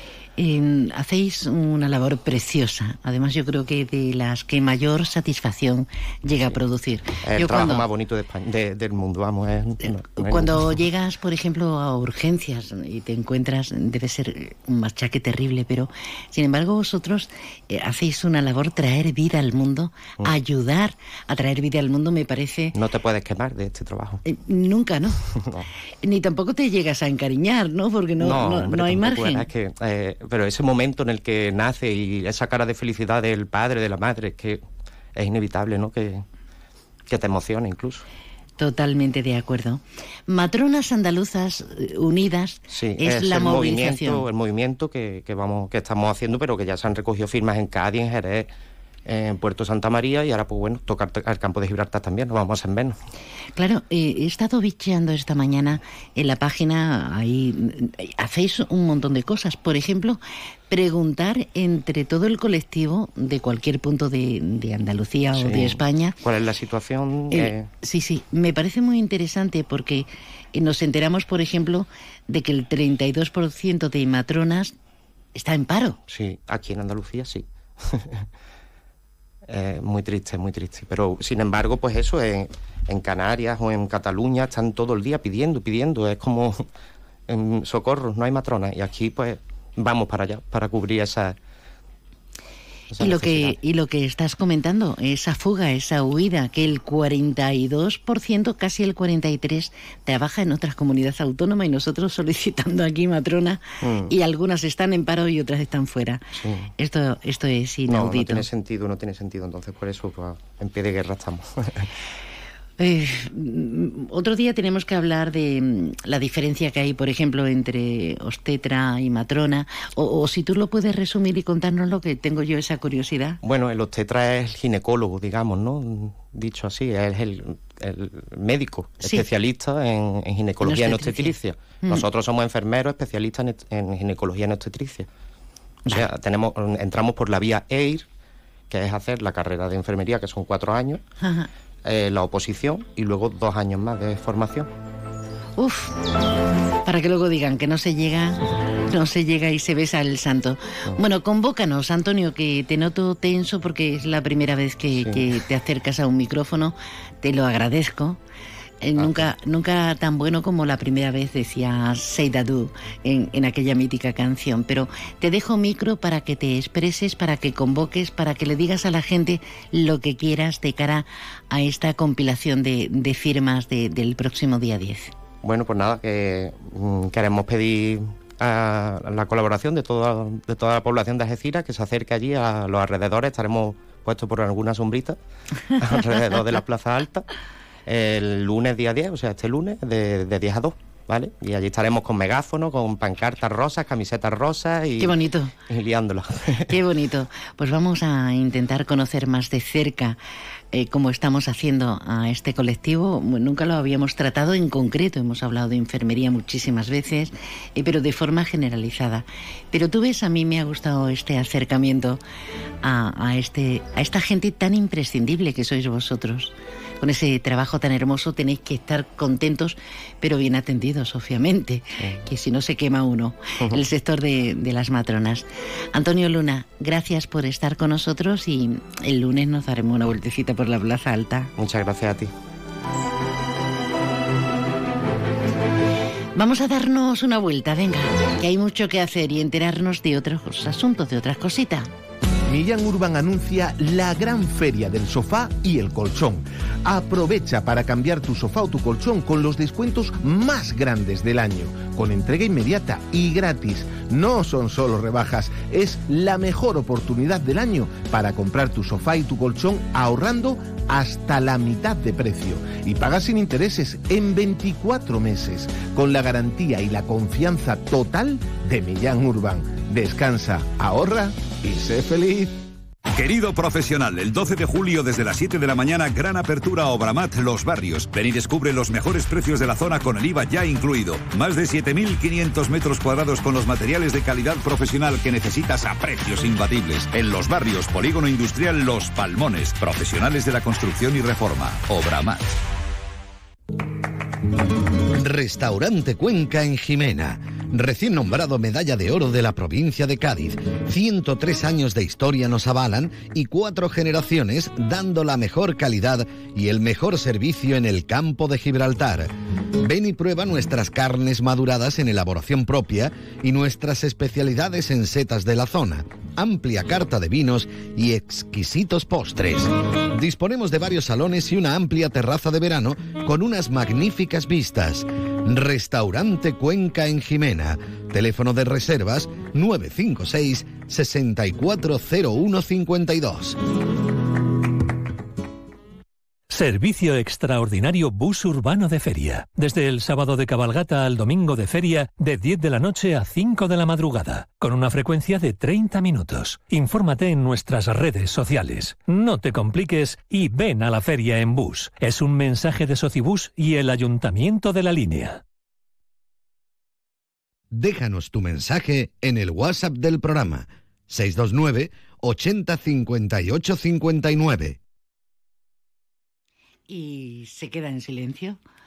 Eh, hacéis una labor preciosa. Además, yo creo que de las que mayor satisfacción llega a producir. El Yo trabajo cuando, más bonito de España- de- del mundo, vamos. es- no- cuando llegas, por ejemplo, a urgencias y te encuentras, debe ser un machaque terrible, pero sin embargo vosotros eh, hacéis una labor traer vida al mundo, Mm. ayudar a traer vida al mundo, me parece No te puedes quemar de este trabajo. eh, nunca, ¿no? No. Ni tampoco te llegas a encariñar, ¿no? Porque no, no, hombre, no hay margen. es que, eh, pero ese momento en el que nace y esa cara de felicidad del padre, de la madre, es que es inevitable, ¿no? Que, que te emociona incluso. Totalmente de acuerdo. Matronas andaluzas eh, unidas Sí, es, la el movilización. movimiento, el movimiento que, que vamos, que estamos haciendo, pero que ya se han recogido firmas en Cádiz, en Jerez, en Puerto Santa María y ahora, pues bueno, tocar al campo de Gibraltar también, nos vamos en menos. Claro, eh, he estado bicheando esta mañana en la página, ahí eh, hacéis un montón de cosas. Por ejemplo, preguntar entre todo el colectivo de cualquier punto de, de Andalucía o de España. ¿Cuál es la situación? Eh, Eh, sí, sí, me parece muy interesante porque eh, nos enteramos, por ejemplo, de que el 32% de matronas está en paro. Sí, aquí en Andalucía sí. Eh, muy triste, muy triste. Pero sin embargo, pues eso, en, en Canarias o en Cataluña están todo el día pidiendo, pidiendo. Es como en socorro, no hay matrona. Y aquí, pues, vamos para allá, para cubrir esa. Y lo, que, y lo que estás comentando, esa fuga, esa huida, que el 42%, casi el 43%, trabaja en otras comunidades autónomas y nosotros solicitando aquí matrona Mm. y algunas están en paro y otras están fuera. Sí. Esto, esto es No, inaudito. no tiene sentido, no tiene sentido. Entonces, por eso, pues, en pie de guerra estamos. Eh, mm, otro día tenemos que hablar de mm, la diferencia que hay, por ejemplo, entre obstetra y matrona, o, o si tú lo puedes resumir y contarnos lo que tengo yo esa curiosidad. Bueno, el obstetra es el ginecólogo, digamos, ¿no? Dicho así, es el, el médico Sí. especialista en, en ginecología y en En obstetricia. obstetricia. Mm. Nosotros somos enfermeros especialistas en, en ginecología y en obstetricia. O sea, tenemos, entramos por la vía EIR, que es hacer la carrera de enfermería, que son cuatro años, Ajá. Eh, la oposición y luego dos años más de formación. Uf, para que luego digan que no se llega, no se llega y se besa el santo. Bueno, convócanos, Antonio, que te noto tenso porque es la primera vez que, que te acercas a un micrófono. Te lo agradezco. Eh, nunca, nunca tan bueno como la primera vez decía Seidadu en, en aquella mítica canción. Pero te dejo micro para que te expreses, para que convoques, para que le digas a la gente lo que quieras de cara a esta compilación de, de firmas de- del próximo día 10. Bueno, pues nada, que mm, queremos pedir a la colaboración de toda, de toda la población de Algeciras que se acerque allí a los alrededores. Estaremos puestos por alguna sombrita alrededor de la Plaza Alta el lunes día 10, o sea, este lunes de, de 10 a 2. ¿Vale? Y allí estaremos con megáfono, con pancartas rosas, camisetas rosas y... Qué bonito. Y liándolo. Qué bonito. Pues vamos a intentar conocer más de cerca eh, cómo estamos haciendo a este colectivo. Nunca lo habíamos tratado en concreto, hemos hablado de enfermería muchísimas veces, eh, pero de forma generalizada. Pero tú ves, a mí me ha gustado este acercamiento a, a este, a esta gente tan imprescindible que sois vosotros. Con ese trabajo tan hermoso tenéis que estar contentos, pero bien atendidos, obviamente, que si no se quema uno. El sector de, de las matronas. Antonio Luna, gracias por estar con nosotros y el lunes nos daremos una vueltecita por la Plaza Alta. Muchas gracias a ti. Vamos a darnos una vuelta, venga, que hay mucho que hacer y enterarnos de otros asuntos, de otras cositas. Millán Urban anuncia la gran feria del sofá y el colchón. Aprovecha para cambiar tu sofá o tu colchón con los descuentos más grandes del año, con entrega inmediata y gratis. No son solo rebajas, es la mejor oportunidad del año para comprar tu sofá y tu colchón ahorrando hasta la mitad de precio y pagas sin intereses en 24 meses, con la garantía y la confianza total de Millán Urban. Descansa, ahorra y sé feliz. Querido profesional, el 12 de julio desde las 7 de la mañana, gran apertura Obramat Los Barrios. Ven y descubre los mejores precios de la zona con el IVA ya incluido. Más de 7.500 metros cuadrados con los materiales de calidad profesional que necesitas a precios imbatibles. En Los Barrios, Polígono Industrial Los Palmones. Profesionales de la construcción y reforma. Obramat. Restaurante Cuenca en Jimena. Recién nombrado Medalla de Oro de la provincia de Cádiz. 103 años de historia nos avalan y cuatro generaciones dando la mejor calidad y el mejor servicio en el campo de Gibraltar. Ven y prueba nuestras carnes maduradas en elaboración propia y nuestras especialidades en setas de la zona. Amplia carta de vinos y exquisitos postres. Disponemos de varios salones y una amplia terraza de verano con unas magníficas vistas. Restaurante Cuenca en Jimena. Teléfono de reservas 956 640152. Servicio extraordinario bus urbano de feria. Desde el sábado de cabalgata al domingo de feria, de 10 de la noche a 5 de la madrugada, con una frecuencia de 30 minutos. Infórmate en nuestras redes sociales. No te compliques y ven a la feria en bus. Es un mensaje de Socibus y el Ayuntamiento de la Línea. Déjanos tu mensaje en el WhatsApp del programa 629 80 58 59. Y se queda en silencio.